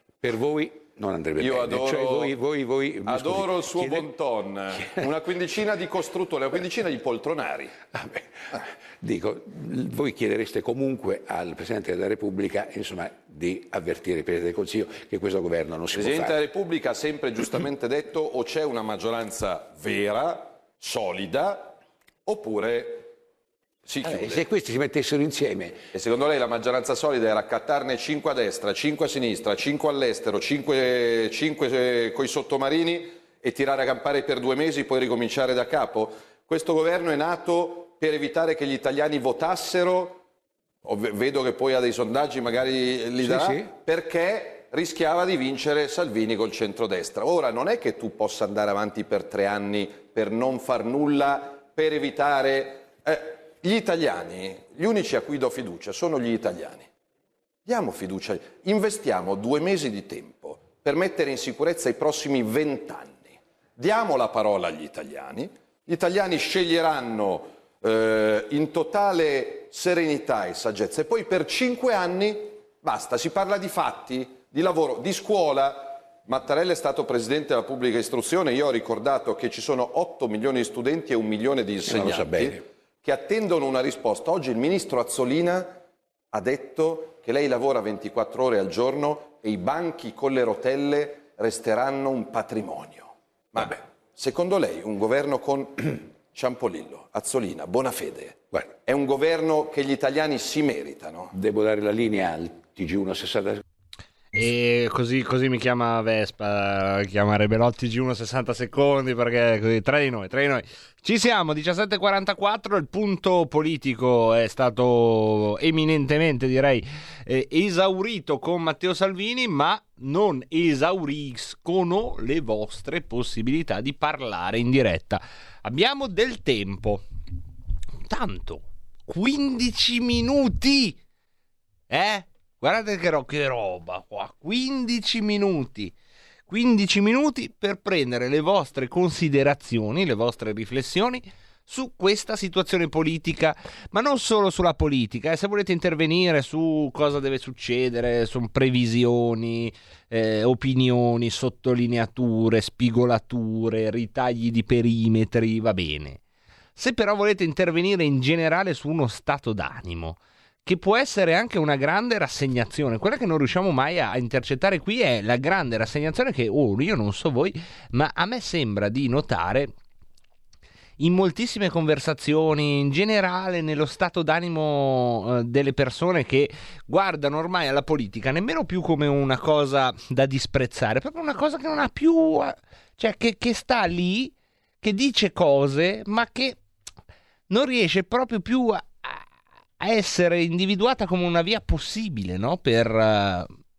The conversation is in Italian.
per voi non andrebbe Io bene. adoro, Cioè, voi, voi, voi, adoro scusi, il suo chiede- bon ton, una quindicina di costruttori, una quindicina di poltronari. Dico, voi chiedereste comunque al Presidente della Repubblica insomma, di avvertire il Presidente del Consiglio che questo governo non Il si può Presidente fare. della Repubblica ha sempre giustamente detto o c'è una maggioranza vera, solida, oppure si Eh, chiude. se questi si mettessero insieme E secondo lei la maggioranza solida era accattarne 5 a destra, 5 a sinistra, 5 all'estero, 5, con i sottomarini e tirare a campare per due mesi, poi ricominciare da capo? Questo governo è nato per evitare che gli italiani votassero, vedo che poi ha dei sondaggi, magari li Sì, darà, sì. perché rischiava di vincere Salvini col centrodestra. Ora non è che tu possa andare avanti per tre anni per non far nulla, per evitare... eh, gli italiani, gli unici a cui do fiducia sono gli italiani. Diamo fiducia, investiamo due mesi di tempo per mettere in sicurezza i prossimi vent'anni. Diamo la parola agli italiani, gli italiani sceglieranno eh, in totale serenità e saggezza e poi per cinque anni basta, si parla di fatti, di lavoro, di scuola. Mattarella è stato presidente della pubblica istruzione, io ho ricordato che ci sono 8 milioni di studenti e un milione di insegnanti che attendono una risposta. Oggi il ministro Azzolina ha detto che lei lavora 24 ore al giorno e i banchi con le rotelle resteranno un patrimonio. Vabbè, secondo lei un governo con Ciampolillo, Azzolina, Bonafede, è un governo che gli italiani si meritano? Devo dare la linea al TG1 60 E così, così mi chiama Vespa, chiamare Belotti G1 60 secondi perché così, tra di noi, tra di noi. Ci siamo, 17.44, il punto politico è stato eminentemente direi eh, esaurito con Matteo Salvini, ma non esauriscono le vostre possibilità di parlare in diretta. Abbiamo del tempo, tanto, 15 minuti, eh? Guardate che, ro- che roba qua, 15 minuti. 15 minuti per prendere le vostre considerazioni, le vostre riflessioni su questa situazione politica, ma non solo sulla politica, eh, se volete intervenire su cosa deve succedere, su previsioni, eh, opinioni, sottolineature, spigolature, ritagli di perimetri, va bene. Se però volete intervenire in generale su uno stato d'animo, che può essere anche una grande rassegnazione. Quella che non riusciamo mai a intercettare qui è la grande rassegnazione che, oh, io non so voi, ma a me sembra di notare in moltissime conversazioni, in generale nello stato d'animo eh, delle persone che guardano ormai alla politica nemmeno più come una cosa da disprezzare, proprio una cosa che non ha più, eh, cioè che, che sta lì, che dice cose, ma che non riesce proprio più a, a essere individuata come una via possibile, no? Per, eh,